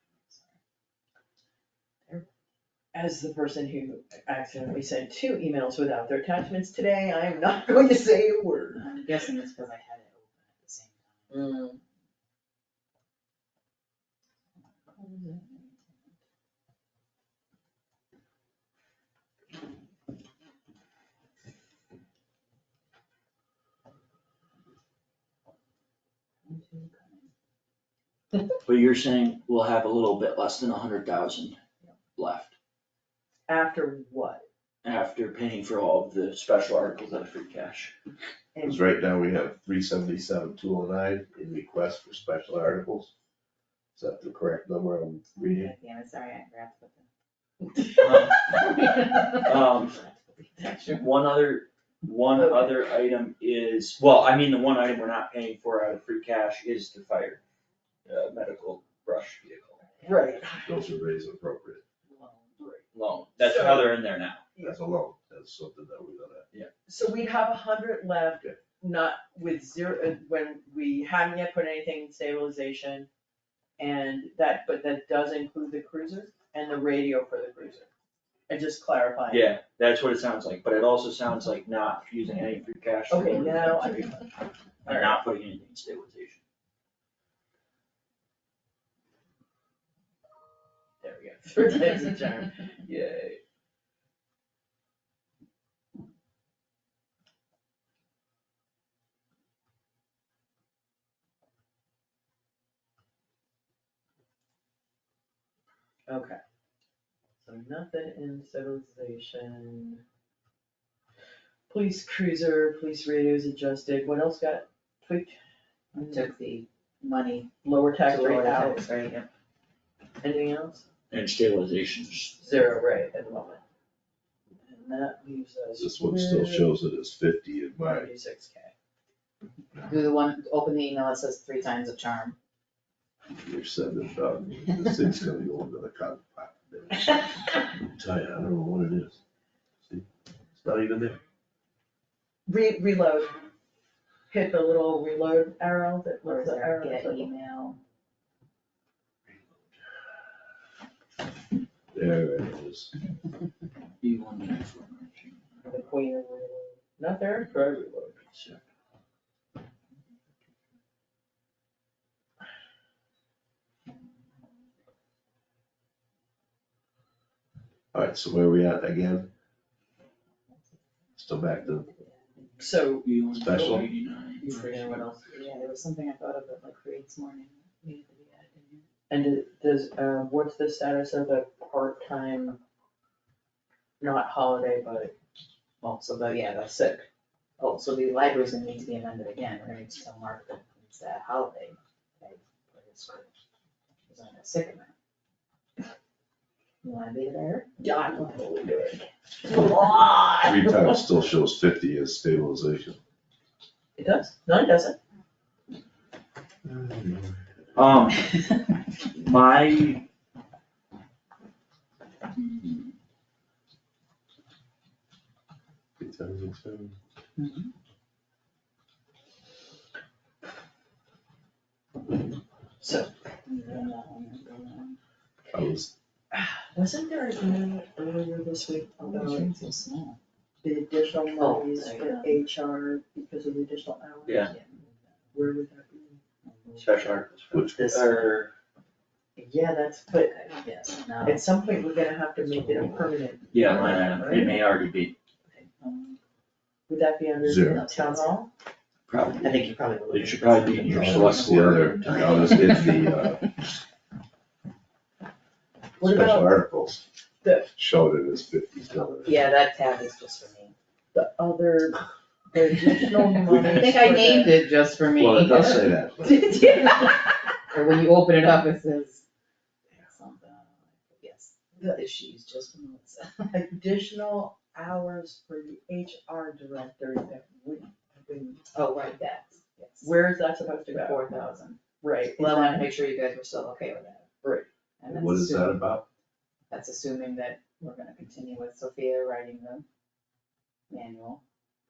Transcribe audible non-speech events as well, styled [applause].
As the person who accidentally sent two emails without their attachments today, I am not [laughs] going to say a word. Mm. I'm guessing it's because I had it open at the same time. But you're saying we'll have a little bit less than a hundred thousand left After what? after paying for all of the special articles out of free cash. Because right now we have three seventy-seven, two oh nine in request for special articles. Is that the correct number I'm reading? God Damn it, sorry, I forgot to put [laughs] Um, that. One other, one other item is, well, I mean, the one item we're not paying for out of free cash is the fire, uh, medical brush vehicle Right. Those are raised appropriate. loan. That's how they're in there now. That's a loan. That's something that we're gonna, So we have a hundred left, Okay. not with zero, uh, when we haven't yet put anything in stabilization. And that, but that does include the cruiser and the radio for the cruiser. And just clarifying. Yeah, that's what it sounds like, but it also sounds like not using any free cash. for Okay, everything. now I- And not putting anything in stabilization. There we go. [laughs] Third time's a charm. Yay. Okay. So nothing in stabilization. Police cruiser, police radios adjusted, what else got tweaked? Took the money. Lower to tax rate lower out, tax rate, yep. anything else? And stabilizations. Zero rate at the moment. And that leaves us. this one still with shows it as fifty in my, 36K. Do the one, open the email that says three times a charm. you're sending it out. This thing's gonna go into the cotton pot. I'm telling you, I don't know what it is. See, It's not even there. [laughs] Re- reload. Hit the little reload arrow that Or looks is the there arrow. get that- email? There it is. You want the next one, aren't you? The queen of reload. Not there, for reload. Sure. Alright, so where are we at again? Still back to, So, You want the Special. 89. you forget what else? Yeah, there was something I thought of that like reads morning. needed to be added in here. And it- does, uh, what's the status of the part-time, not holiday, but Also, though, yeah, that's sick. Oh, so the libraries gonna need to be amended again, we're gonna need to still mark that it's that holiday. like, for this group. It's on a sick amount. You wanna be there? [laughs] Yeah, I will totally do it. Oh, three times still shows fifty as stabilization. It does, no, it doesn't. Um, my. Three times is seven. So, I was, wasn't there a meeting earlier this week about so small. the additional Oh, monies there you for HR because of the additional hours? Yeah. Where would that be? Special articles. which, This, Or, yeah, that's, but Yes, no. at some point, we're gonna have to make it a permanent, yeah, line item, it may already be, would that be under Zero. town hall? probably, I think you probably. will. it should probably be in your select the other, board. I was [laughs] in the, uh, What special about articles. the- Showed it as fifty dollars. Yeah, that tab is just for me. the other, the [laughs] [laughs] additional We- monies? I for the- it just for Well, it does say that, but Did you? Or when you open it up, it says. something. Yes, the issues just for Melissa. additional hours for the HR director that would have been, Oh, right, that, yes. where is that supposed to go? Four thousand. Right, Well, I wanted to make sure you guys were still okay with that. Right. And that's what is that assuming- about? That's assuming that we're gonna continue with Sophia writing the manual,